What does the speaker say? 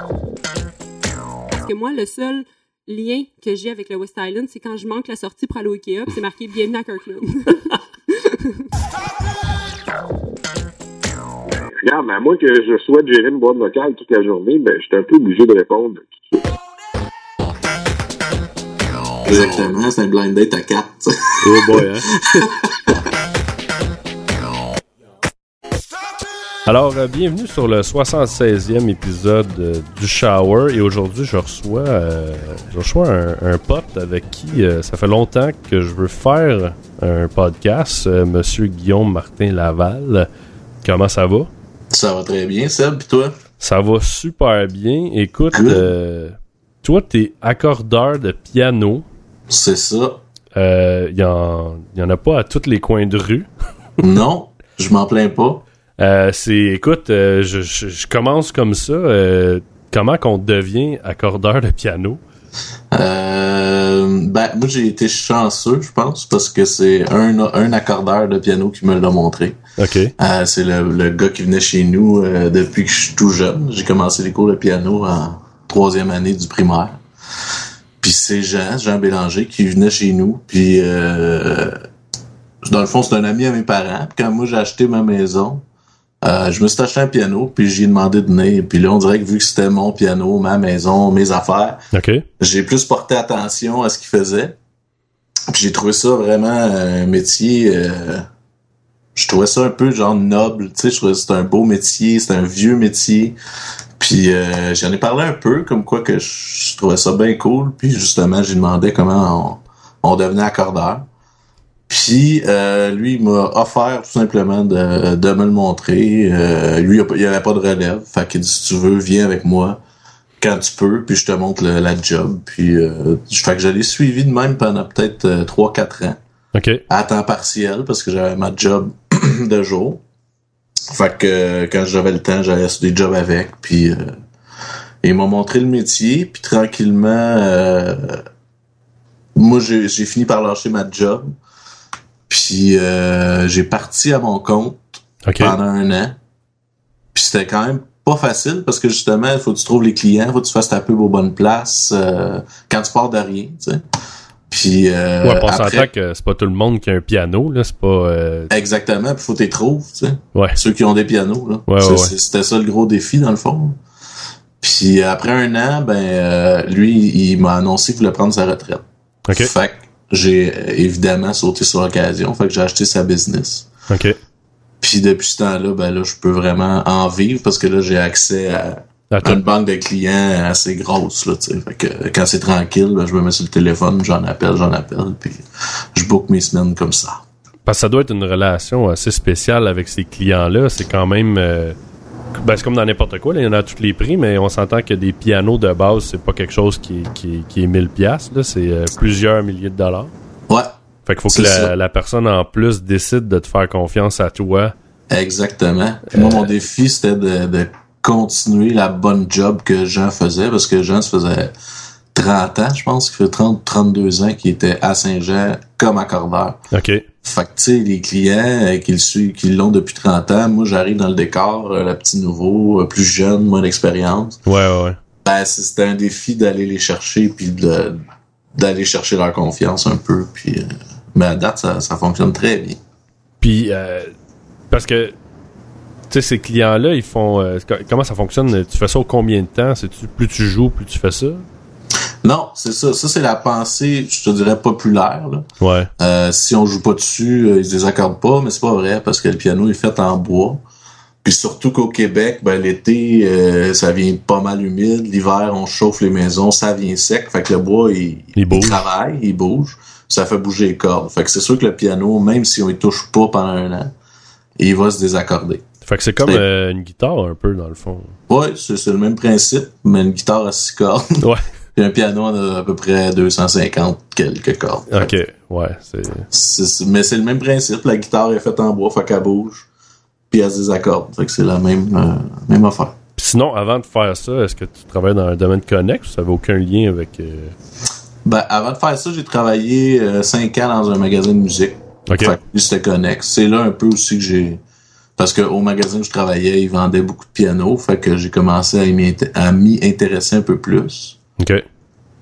Parce que moi, le seul lien que j'ai avec le West Island, c'est quand je manque la sortie pour aller au Ikea, puis c'est marqué Bienvenue à Kirkland. Regarde, mais à moins que je souhaite gérer une boîte locale toute la journée, ben, je suis un peu obligé de répondre. Exactement, c'est un blind date à 4. Oh boy, hein? Alors, euh, bienvenue sur le 76e épisode euh, du Shower. Et aujourd'hui, je reçois, euh, je reçois un, un pote avec qui euh, ça fait longtemps que je veux faire un podcast, euh, Monsieur Guillaume Martin Laval. Comment ça va? Ça va très bien, Seb, pis toi? Ça va super bien. Écoute, Ah oui? euh, toi, t'es accordeur de piano. C'est ça. Euh, Il y, en, il y en a pas à tous les coins de rue. Non, je m'en plains pas. Euh, c'est, écoute, euh, je, je- je commence comme ça. euh, comment qu'on devient accordeur de piano? Euh, ben, moi, j'ai été chanceux, je pense, parce que c'est un, un accordeur de piano qui me l'a montré. Ok. Euh, c'est le, le gars qui venait chez nous euh, depuis que je suis tout jeune. J'ai commencé les cours de piano en troisième année du primaire. Puis c'est Jean, Jean Bélanger, qui venait chez nous. Puis euh, dans le fond, c'est un ami à mes parents. Puis quand moi j'ai acheté ma maison, euh, je me suis acheté un piano, puis j'ai demandé de venir. Puis là, on dirait que vu que c'était mon piano, ma maison, mes affaires, Ok. j'ai plus porté attention à ce qu'il faisait. Puis j'ai trouvé ça vraiment un métier. euh, je trouvais ça un peu genre noble. Tu sais, je trouvais que c'était un beau métier, c'est un vieux métier. Puis euh, j'en ai parlé un peu, comme quoi que je trouvais ça bien cool. Puis justement, j'ai demandé comment on, on devenait accordeur. Puis euh, lui, il m'a offert tout simplement de, de me le montrer. Euh, lui, il a pas- il avait pas de relève. Fait qu'il dit, si tu veux, viens avec moi quand tu peux, puis je te montre le- la job. Puis, euh, je- fait que je l'ai suivi de même pendant peut-être 3-4 ans, Ok. à temps partiel, parce que j'avais ma job de jour. Fait que euh, quand j'avais le temps, j'allais sur des jobs avec. Puis, euh, il m'a montré le métier, puis tranquillement, euh, moi, j'ai j'ai fini par lâcher ma job. Puis, euh, j'ai parti à mon compte Ok. pendant un an. Puis c'était quand même pas facile parce que justement, il faut que tu trouves les clients, faut que tu fasses ta pub aux bonnes places euh, quand tu pars de rien, tu sais. Puis euh, ouais, on après- s'entend que c'est pas tout le monde qui a un piano, là. C'est pas. euh, exactement, puis faut que tu les trouves, tu sais. Ouais. Ceux qui ont des pianos, là. Ouais, C'est- ouais, c'est- C'était ça le gros défi dans le fond. Puis après un an, ben euh, lui, il m'a annoncé qu'il voulait prendre sa retraite. Ok. Fait que j'ai euh, évidemment sauté sur l'occasion, fait que j'ai acheté sa business. Ok. Puis depuis ce temps-là, ben là, je peux vraiment en vivre parce que là, j'ai accès à, à Attends. une banque de clients assez grosse, là, tu sais. Fait que quand c'est tranquille, ben, je me mets sur le téléphone, j'en appelle, j'en appelle, puis je book mes semaines comme ça. Parce que ça doit être une relation assez spéciale avec ces clients-là. C'est quand même. euh, ben, c'est comme dans n'importe quoi. là. Il y en a à tous les prix, mais on s'entend que des pianos de base, c'est pas quelque chose qui, est- qui, est- qui est 1000$. piastres, là. C'est euh, plusieurs milliers de dollars. Ouais, Fait qu'il faut que C'est la, ça. la personne en plus décide de te faire confiance à toi. exactement. Puis moi, mon défi, c'était de, de continuer la bonne job que Jean faisait parce que Jean se faisait 30 ans, je pense, qu'il fait 30, 32 ans qu'il était à Saint-Jean comme accordeur. OK. Fait que, tu sais, les clients euh, qui le suivent- qui l'ont depuis 30 ans, moi, j'arrive dans le décor, euh, le petit nouveau, euh, plus jeune, moins d'expérience. Ouais, ouais, ouais. Ben, c- c'était un défi d'aller les chercher, puis de- d'aller chercher leur confiance un peu. Puis, euh, mais à date, ça, ça fonctionne très bien. Puis, euh, parce que, tu sais, ces clients-là, ils font. euh, co- comment ça fonctionne Tu fais ça au combien de temps C'est-tu- Plus tu joues, plus tu fais ça Non, c'est ça. Ça, c'est la pensée, je te dirais, populaire. Là. Ouais. Euh, si on joue pas dessus, euh, ils se désaccordent pas, mais c'est pas vrai parce que le piano est fait en bois. Puis surtout qu'au Québec, ben, l'été, euh, ça vient pas mal humide. L'hiver, on chauffe les maisons, ça vient sec. Fait que le bois, il, Il bouge. travaille, il bouge. Ça fait bouger les cordes. Fait que c'est sûr que le piano, même si on y touche pas pendant un an, il va se désaccorder. Fait que c'est comme C'est- euh, une guitare, un peu, dans le fond. Ouais, c'est c'est le même principe, mais une guitare à 6 cordes. Ouais. Puis un piano, on a à peu près 250 quelques cordes. OK. Ouais. C'est... C'est- c'est- mais c'est le même principe. La guitare est faite en bois, fait qu'elle bouge, puis elle se désaccorde. Fait que c'est la même, euh, même affaire. Puis sinon, avant de faire ça, est-ce que tu travailles dans un domaine connexe ou ça n'avait aucun lien avec. euh, Ben, avant de faire ça, j'ai travaillé 5 ans dans un magasin de musique. OK. Fait que lui, c'était connexe. C'est là un peu aussi que j'ai Parce qu'au magasin où je travaillais, ils vendaient beaucoup de pianos, fait que j'ai commencé à m'y int- à m'y intéresser un peu plus. OK.